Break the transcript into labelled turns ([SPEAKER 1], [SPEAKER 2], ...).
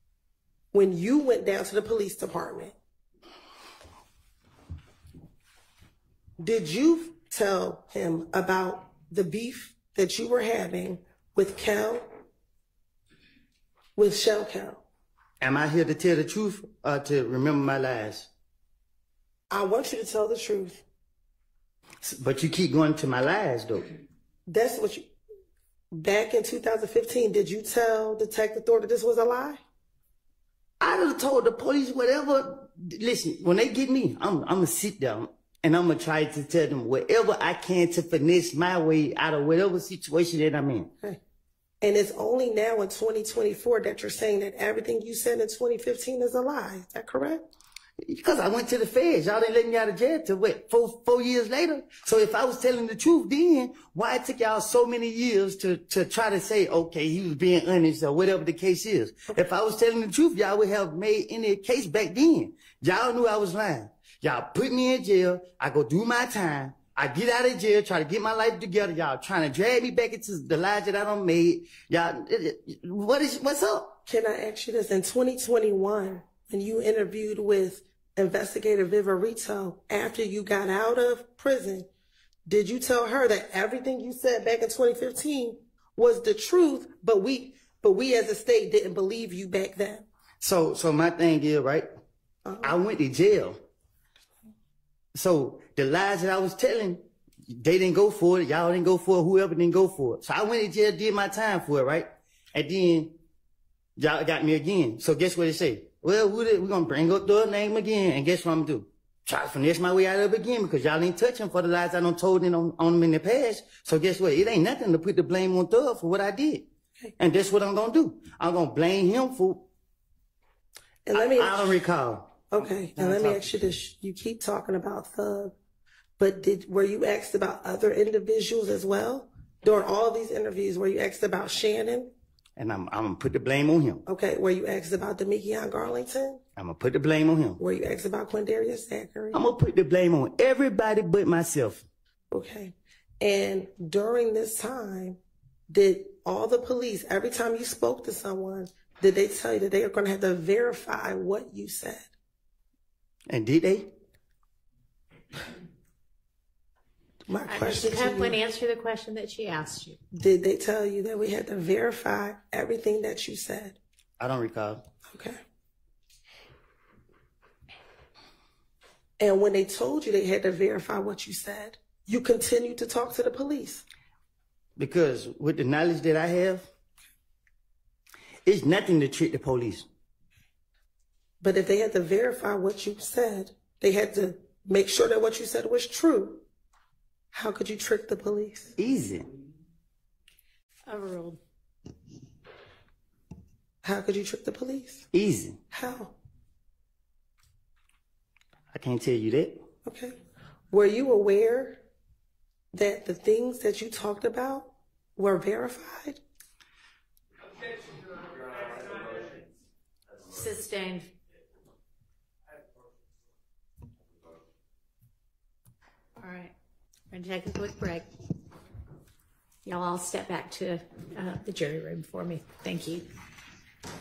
[SPEAKER 1] when you went down to the police department, did you tell him about the beef that you were having with Cal, with Shell Cal?
[SPEAKER 2] Am I here to tell the truth or to remember my lies?
[SPEAKER 1] I want you to tell the truth.
[SPEAKER 2] But you keep going to my lies though.
[SPEAKER 1] That's what you. Back in 2015, did you tell Detective Thorpe that this was a lie?
[SPEAKER 2] I done told the police whatever. Listen, when they get me, I'm I'm gonna sit down and I'm gonna try to tell them whatever I can to finesse my way out of whatever situation that I'm in.
[SPEAKER 1] Okay. And it's only now in 2024 that you're saying that everything you said in 2015 is a lie. Is that correct?
[SPEAKER 2] Because I went to the feds, y'all didn't let me out of jail till what four four years later. So if I was telling the truth then, why it took y'all so many years to to try to say okay he was being honest or whatever the case is? If I was telling the truth, y'all would have made any case back then. Y'all knew I was lying. Y'all put me in jail. I go do my time. I get out of jail, try to get my life together. Y'all trying to drag me back into the lies that I done made. Y'all, what is what's up?
[SPEAKER 1] Can I ask you this? In 2021, when you interviewed with investigator Viverito after you got out of prison, did you tell her that everything you said back in 2015 was the truth, but we but we as a state didn't believe you back then?
[SPEAKER 2] So, so my thing is, right? Uh-huh. I went to jail. So the lies that I was telling, they didn't go for it. Y'all didn't go for it. Whoever didn't go for it. So I went to jail, did my time for it, right? And then y'all got me again. So guess what they say? Well, we we're gonna bring up the name again, and guess what I'm gonna do? Try to finesse my way out of it again because y'all ain't touching for the lies I done told them on, on them in the past. So guess what? It ain't nothing to put the blame on Thug for what I did. And that's what I'm gonna do. I'm gonna blame him for
[SPEAKER 1] And let me
[SPEAKER 2] I, I don't recall.
[SPEAKER 1] Okay, and let me ask you this: You keep talking about Thug, but did were you asked about other individuals as well during all these interviews? Were you asked about Shannon?
[SPEAKER 2] And I'm I'm gonna put the blame on him.
[SPEAKER 1] Okay, were you asked about Demekion Garlington?
[SPEAKER 2] I'm gonna put the blame on him.
[SPEAKER 1] Were you asked about Quindarius Zachary?
[SPEAKER 2] I'm gonna put the blame on everybody but myself.
[SPEAKER 1] Okay, and during this time, did all the police every time you spoke to someone, did they tell you that they are going to have to verify what you said?
[SPEAKER 2] And did they?
[SPEAKER 1] My
[SPEAKER 3] I just
[SPEAKER 1] question
[SPEAKER 3] have
[SPEAKER 1] to
[SPEAKER 3] one
[SPEAKER 1] you:
[SPEAKER 3] answer the question that she asked you.
[SPEAKER 1] Did they tell you that we had to verify everything that you said?
[SPEAKER 2] I don't recall.
[SPEAKER 1] Okay. And when they told you they had to verify what you said, you continued to talk to the police.
[SPEAKER 2] Because with the knowledge that I have, it's nothing to trick the police.
[SPEAKER 1] But if they had to verify what you said, they had to make sure that what you said was true. How could you trick the police?
[SPEAKER 2] Easy.
[SPEAKER 3] Overruled.
[SPEAKER 1] How could you trick the police?
[SPEAKER 2] Easy.
[SPEAKER 1] How?
[SPEAKER 2] I can't tell you that.
[SPEAKER 1] Okay. Were you aware that the things that you talked about were verified?
[SPEAKER 3] Sustained. All right. We're going to take a quick break. Y'all all step back to uh, the jury room for me. Thank you.